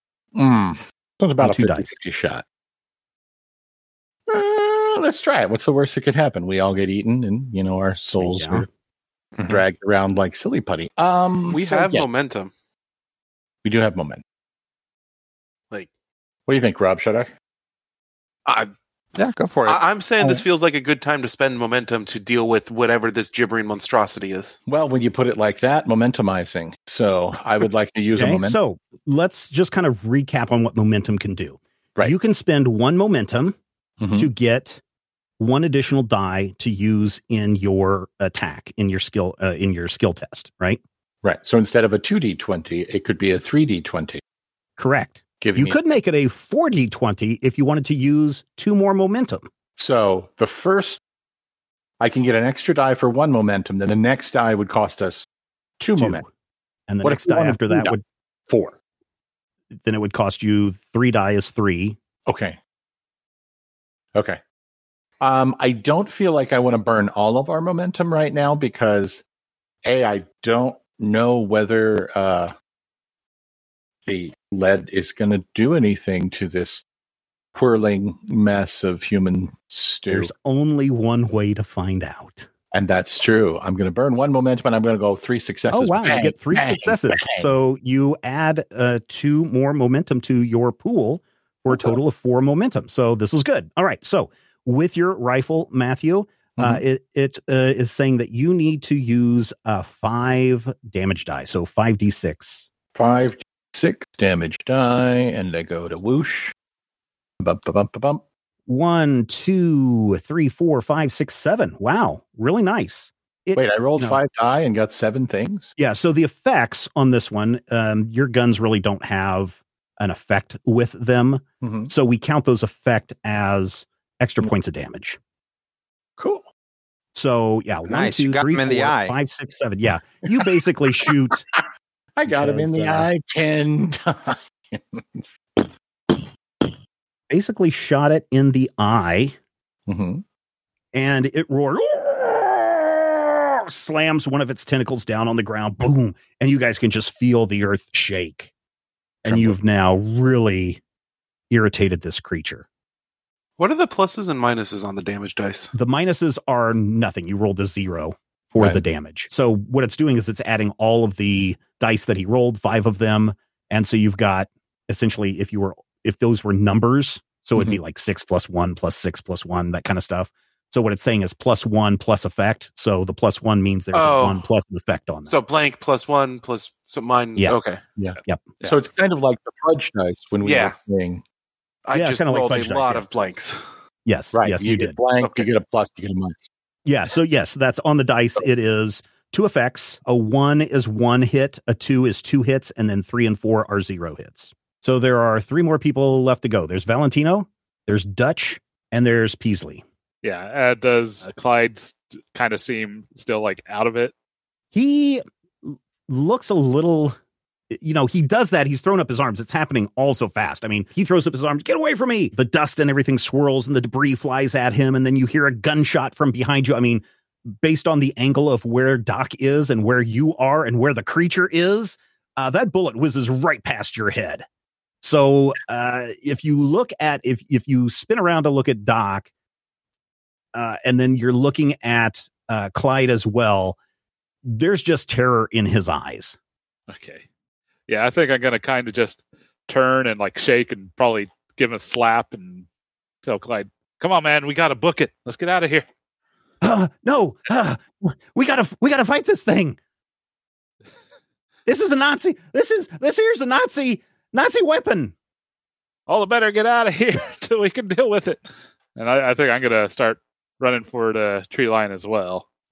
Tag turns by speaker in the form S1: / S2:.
S1: Mm. So it's about a
S2: Two
S1: 50
S2: dice.
S1: 50 shot. Uh, let's try it. What's the worst that could happen? We all get eaten and, you know, our souls
S2: Yeah.
S1: are
S3: Mhm.
S1: dragged around like silly putty. Um,
S4: We
S1: so,
S4: have
S1: yeah,
S4: momentum.
S1: We do have momentum.
S4: Like-
S1: what do you think, Rob? Should I?
S4: I,
S3: Yeah, go for it.
S4: I, I'm saying this feels like a good time to spend momentum to deal with whatever this gibbering monstrosity is.
S1: Well, when you put it like that, momentumizing. So I would like to use a
S2: Okay?
S1: momentum.
S2: So let's just kind of recap on what momentum can do.
S1: Right.
S2: You can spend one momentum
S1: Mhm.
S2: to get one additional die to use in your attack in your skill uh, in your skill test. Right.
S1: Right. So instead of a 2d20, it could be a 3d20.
S2: Correct.
S1: Giving
S2: You
S1: me-
S2: could make it a 4d20 if you wanted to use two more momentum.
S1: So the first, I can get an extra die for one momentum. Then the next die would cost us two,
S2: Two.
S1: momentum.
S2: And the
S1: What if
S2: next
S1: you
S2: die
S1: wanted
S2: after
S1: three
S2: that
S1: die?
S2: would
S1: Four.
S2: then it would cost you three die is three.
S1: Okay. Okay. Um, I don't feel like I want to burn all of our momentum right now because A, I don't know whether uh the lead is gonna do anything to this whirling mess of human stew.
S2: There's only one way to find out.
S1: and that's true. I'm gonna burn one momentum and I'm gonna go three successes.
S2: oh wow,
S1: Bang,
S2: you get three
S1: bang,
S2: successes.
S1: bang.
S2: So you add uh, two more momentum to your pool for a
S1: Okay.
S2: total of four momentum. So this is good. All right. So with your rifle, Matthew, Uh,
S1: Mm-hmm.
S2: it it uh, is saying that you need to use uh, five damage die, so five d six.
S1: Five, six damage die, and I go to whoosh. Bump, bump, bump, bump.
S2: One, two, three, four, five, six, seven. Wow, really nice. It-
S1: Wait, I rolled
S2: no.
S1: five die and got seven things.
S2: Yeah, so the effects on this one, um, your guns really don't have an effect with them,
S1: Mhm.
S2: so we count those effect as extra
S1: Mm.
S2: points of damage.
S1: Cool.
S2: So yeah, one,
S3: Nice, you
S2: two,
S3: got
S2: three,
S3: him in the
S2: four,
S3: eye.
S2: five, six, seven. Yeah, you basically shoot.
S1: I got him in the
S2: Because, uh,
S1: eye ten times.
S2: basically shot it in the eye
S1: Mhm.
S2: and it roared slams one of its tentacles down on the ground boom and you guys can just feel the earth shake and
S1: Tremble.
S2: you've now really irritated this creature
S4: What are the pluses and minuses on the damage dice?
S2: the minuses are nothing you rolled a zero for
S1: Right.
S2: the damage so what it's doing is it's adding all of the dice that he rolled five of them and so you've got essentially if you were if those were numbers so it'd be like six plus one plus six plus one that kind of stuff so what it's saying is plus one plus effect so the plus one means there's
S4: Oh.
S2: a one plus an effect on that
S4: So blank plus one plus so mine.
S2: Yeah.
S4: Okay. Yeah.
S1: So it's kind of like the fudge dice when we
S4: Yeah.
S1: were playing.
S4: I
S2: Yeah,
S4: just
S2: kinda like
S4: rolled
S2: fudge
S4: a
S2: dice,
S4: lot
S2: yeah.
S4: of blanks.
S2: yes
S1: Right.
S2: yes
S1: you,
S2: you,
S1: get
S2: did
S1: blank,
S4: Okay.
S1: you get a plus, you get a minus.
S2: yeah so yes that's on the dice it is two effects a one is one hit a two is two hits and then three and four are zero hits so there are three more people left to go there's valentino there's dutch and there's peasley
S5: Yeah. Uh, does Clyde st- kind of seem still like out of it?
S2: he l- looks a little you know he does that he's thrown up his arms it's happening all so fast i mean he throws up his arms get away from me the dust and everything swirls and the debris flies at him and then you hear a gunshot from behind you i mean based on the angle of where doc is and where you are and where the creature is uh, that bullet whizzes right past your head so uh, if you look at if if you spin around to look at doc uh, and then you're looking at uh, clyde as well there's just terror in his eyes.
S5: Okay. Yeah, I think I'm gonna kind of just turn and like shake and probably give him a slap and tell Clyde, "Come on, man, we gotta book it. Let's get out of here."
S2: "Ah, no, ah, we gotta we gotta fight this thing. This is a Nazi. This is this here's a Nazi Nazi weapon.
S5: All the better get out of here till we can deal with it. And I, I think I'm gonna start running for the tree line as well.